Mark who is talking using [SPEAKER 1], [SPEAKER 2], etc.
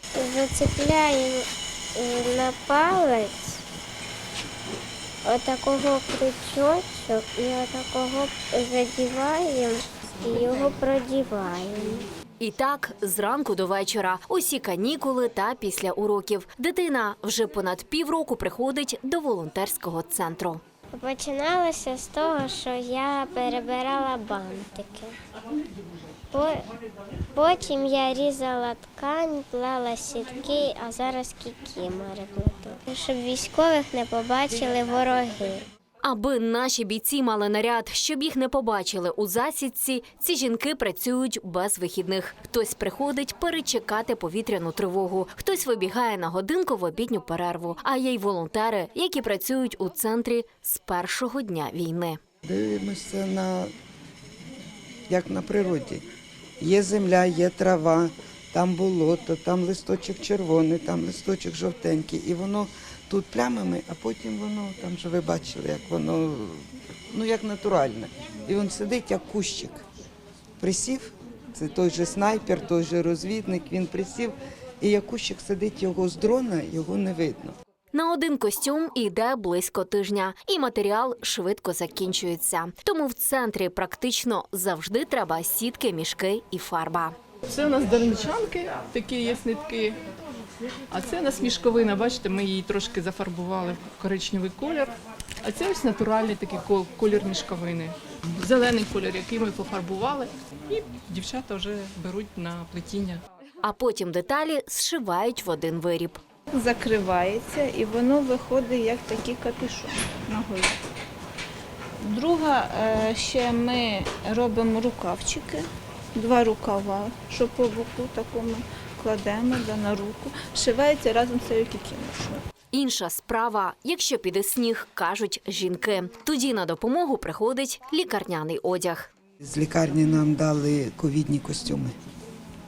[SPEAKER 1] Зацепляємо на палець отакого крючочок і отакого задіваємо і його продіваємо.
[SPEAKER 2] І так зранку до вечора, усі канікули та після уроків. Дитина вже понад півроку приходить до волонтерського центру.
[SPEAKER 1] Починалося з того, що я перебирала бантики. Потім я різала ткань, плела сітки, а зараз кікімори плету. Щоб військових не побачили вороги.
[SPEAKER 2] Аби наші бійці мали наряд, щоб їх не побачили у засідці, ці жінки працюють без вихідних. Хтось приходить перечекати повітряну тривогу, хтось вибігає на годинку в обідню перерву. А є й волонтери, які працюють у центрі з першого дня війни.
[SPEAKER 3] Дивимося на як на природі. Є земля, є трава, там болото, там листочок червоний, там листочок жовтенький. І воно тут плямами, а потім воно, там же ви бачили, як воно ну як натуральне. І він сидить як кущик. Присів, це той же снайпер, той же розвідник, він присів, і як кущик сидить його з дрона, його не видно.
[SPEAKER 2] На один костюм йде близько тижня, і матеріал швидко закінчується. Тому в центрі практично завжди треба сітки, мішки і фарба.
[SPEAKER 4] Це у нас дарничанки, такі є нитки. А це у нас мішковина, бачите, ми її трошки зафарбували в коричневий колір. А це ось натуральний такий колір мішковини. Зелений колір, який ми пофарбували. І дівчата вже беруть на плетіння.
[SPEAKER 2] А потім деталі зшивають в один виріб.
[SPEAKER 5] закривається і воно виходить як такий капюшон на голові. Друга, е, ще ми робимо рукавчики, два рукава, що по боку такому кладемо да, на руку. Шивається разом з цією кікімошою.
[SPEAKER 2] Інша справа, якщо піде сніг, кажуть жінки. Тоді на допомогу приходить лікарняний одяг.
[SPEAKER 3] З лікарні нам дали ковідні костюми.